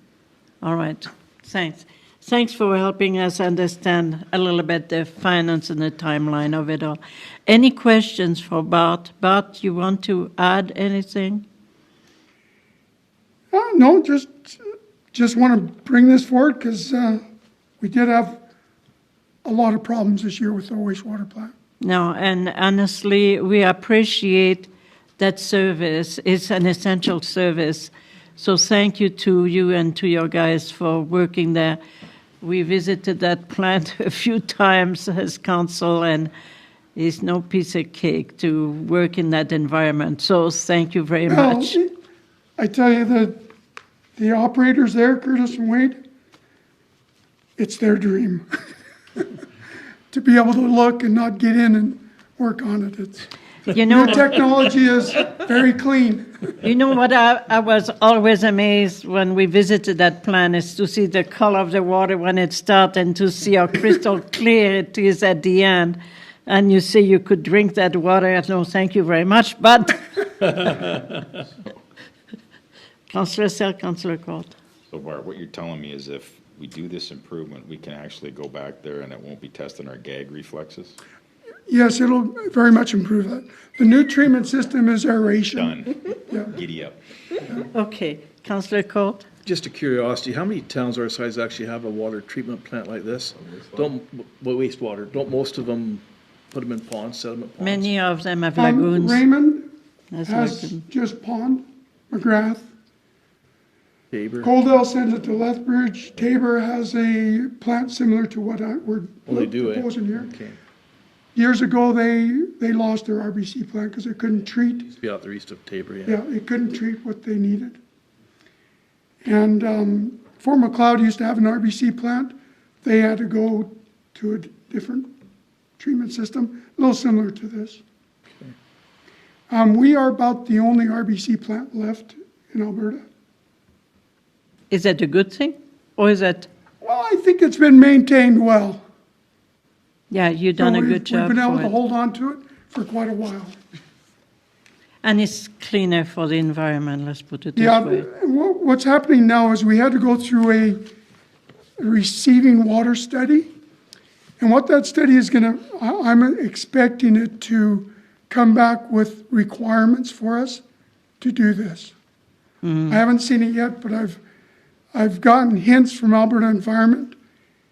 All right, thanks. Thanks for helping us understand a little bit the finance and the timeline of it all. Any questions for Bart? Bart, you want to add anything? Uh, no, just, just want to bring this forward because, uh, we did have a lot of problems this year with the wastewater plant. No, and honestly, we appreciate that service. It's an essential service. So thank you to you and to your guys for working there. We visited that plant a few times as council, and it's no piece of cake to work in that environment. So thank you very Well, much. Oh, I tell you, the, the operators there, Curtis and Wade, it's their dream. To be able to look and not get in and work on it. It's, You their know, technology is very clean. You know what I, I was always amazed when we visited that plant is to see the color of the water when it starts and to see how crystal clear it is at the end. And you say you could drink that water. No, thank you very much. But Councillor Sell, Councillor Court. So Bart, what you're telling me is if we do this improvement, we can actually go back there and it won't be testing our gag reflexes? Yes, it'll very much improve that. The new treatment system is aeration. Done. Giddy up. Okay, Councillor Court. Just a curiosity, how many towns our size actually have a water treatment plant like this? Don't, but wastewater, don't most of them put them in ponds, sediment ponds? Many of them have Um, lagoons. Raymond That's has lagoon. just Pond, McGrath. Tabor, Coldell sends it to Lethbridge. Tabor has a plant similar to what I, we're well, they do, eh? proposing here. Okay, Years ago, they, they lost their RBC plant because it couldn't treat, used to be out there east of Tabor, yeah. yeah, it couldn't treat what they needed. And, um, Fort McLeod used to have an RBC plant. They had to go to a d- different treatment system, a little similar to this. Um, we are about the only RBC plant left in Alberta. Is that a good thing? Or is that, Well, I think it's been maintained well. yeah, you've done a We've- good job. We've been able for to it. hold on to it for quite a while. And it's cleaner for the environment, let's put it this Yeah, way. wha- what's happening now is we had to go through a receiving water study. And what that study is going to, I'm expecting it to come back with requirements for us to do this. I haven't seen it yet, but I've, I've gotten hints from Alberta Environment